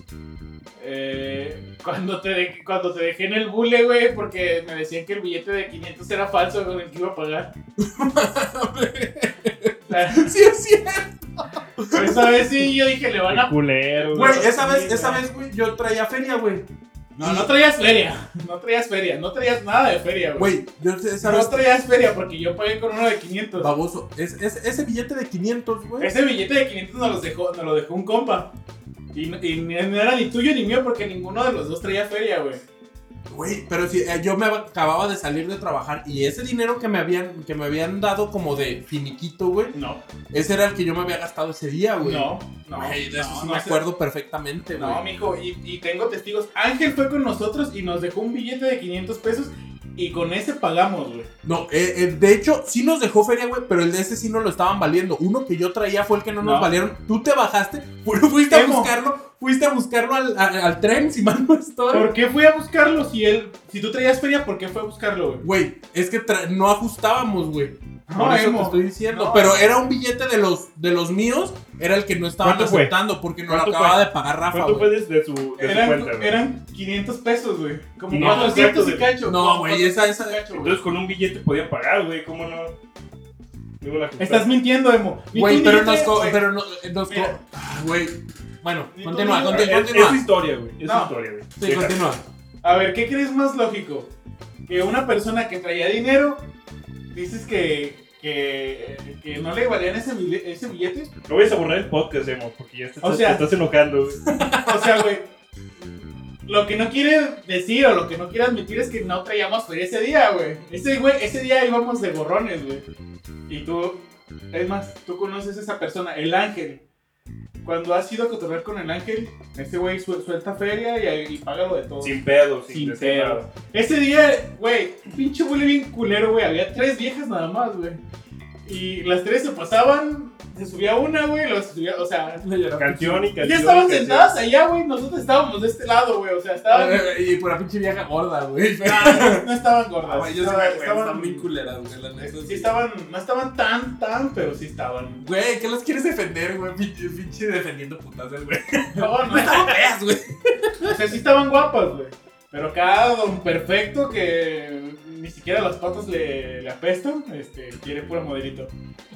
eh, cuando, te de- cuando te dejé en el bule, güey, porque me decían que el billete de 500 era falso con el que iba a pagar. O sea, Sí, es cierto. Esa vez sí, yo dije, le van Qué a... culero, Güey, Güey, esa vez, sí, esa güey. vez, güey, yo traía feria, güey. No, no traías feria, no traías feria, no traías nada de feria, güey. Güey, yo esa No vez, traías feria porque yo pagué con uno de 500. baboso, es, es- ese billete de 500, güey. Ese billete de 500 nos, los dejó, nos lo dejó un compa. Y, no- y ni- no era ni tuyo ni mío porque ninguno de los dos traía feria, güey. Güey, pero si eh, yo me acababa de salir de trabajar y ese dinero que me habían, que me habían dado como de finiquito, güey, No, ese era el que yo me había gastado ese día, güey. no, no. Güey, de eso no, sí no me sé. acuerdo perfectamente, güey. No, mijo, y, y tengo testigos. Ángel fue con nosotros y nos dejó un billete de 500 pesos y con ese pagamos, güey. No, eh, eh, de hecho, sí nos dejó feria, güey, pero el de ese sí no lo estaban valiendo. Uno que yo traía fue el que no nos No. valieron. Tú te bajaste, fu- fuiste a Emo. buscarlo, fuiste a buscarlo al, al- al tren, si mal no estoy. ¿Por qué fui a buscarlo si él, si tú traías feria, por qué fue a buscarlo, güey? Güey, es que tra- no ajustábamos, güey. No, Por eso Emo. te estoy diciendo. No. Pero era un billete de los, de los míos, era el que no estaban ¿Cuánto fue? aceptando porque no lo ¿Cuánto acababa fue? de pagar Rafa, ¿Cuánto güey. fue de, de su, de su cuenta, Eran, güey? eran 500 pesos, güey. Como No, 400 y güey. cacho. No, güey, esa- 400 y esa- cacho, güey. Entonces con un billete podían pagar, güey, ¿cómo no? Digo, la justa- Estás mintiendo, Emo. Ni tú Güey, ni pero yo nos, traía- co- güey. pero no- nos co- Mira. Ah, Güey. Bueno, Ni tú continúa, ni yo. Ah, conti- es, es continúa. su historia, güey. Es No. su historia, güey. Sí, continúa. A ver, ¿qué crees más lógico? Que una persona que traía dinero, dices que, que, que no le valían ese, bille- ese billete. No vayas a borrar el podcast, Emo, porque ya te O estás, sea- te estás enojando, güey. O sea, güey, lo que no quiere decir o lo que no quiere admitir es que no traíamos feria ese día, güey. Ese, güey, ese día íbamos de gorrones, güey. Y tú, es más, tú conoces a esa persona, el ángel. Cuando has ido a cotorrear con el ángel, ese güey su- suelta feria y, y paga lo de todo. Sin pedo, sin, Sin decir pedo. nada. Ese día, güey, un pinche huele bien culero, güey. Había tres viejas nada más, güey. Y las tres se pasaban, se subía una, güey, los subía, o sea. Canción y canción. Ya y estaban canción. sentadas allá, güey. Nosotros estábamos de este lado, güey. O sea, estaban. eh, Y por la pinche vieja gorda, güey. Ah, no estaban gordas. Ah, güey, yo sí me estaban- acuerdo, estaban bien culeras, güey, la neta. Sí estaban, no estaban tan, tan, pero sí estaban. Güey, ¿qué las quieres defender, güey? Pinche, pinche defendiendo putazas, güey. No, no, Estaban feas, güey. o sea, sí estaban guapas, güey. Pero cada don perfecto que ni siquiera las patas le, le apestan, este, quiere puro modelito.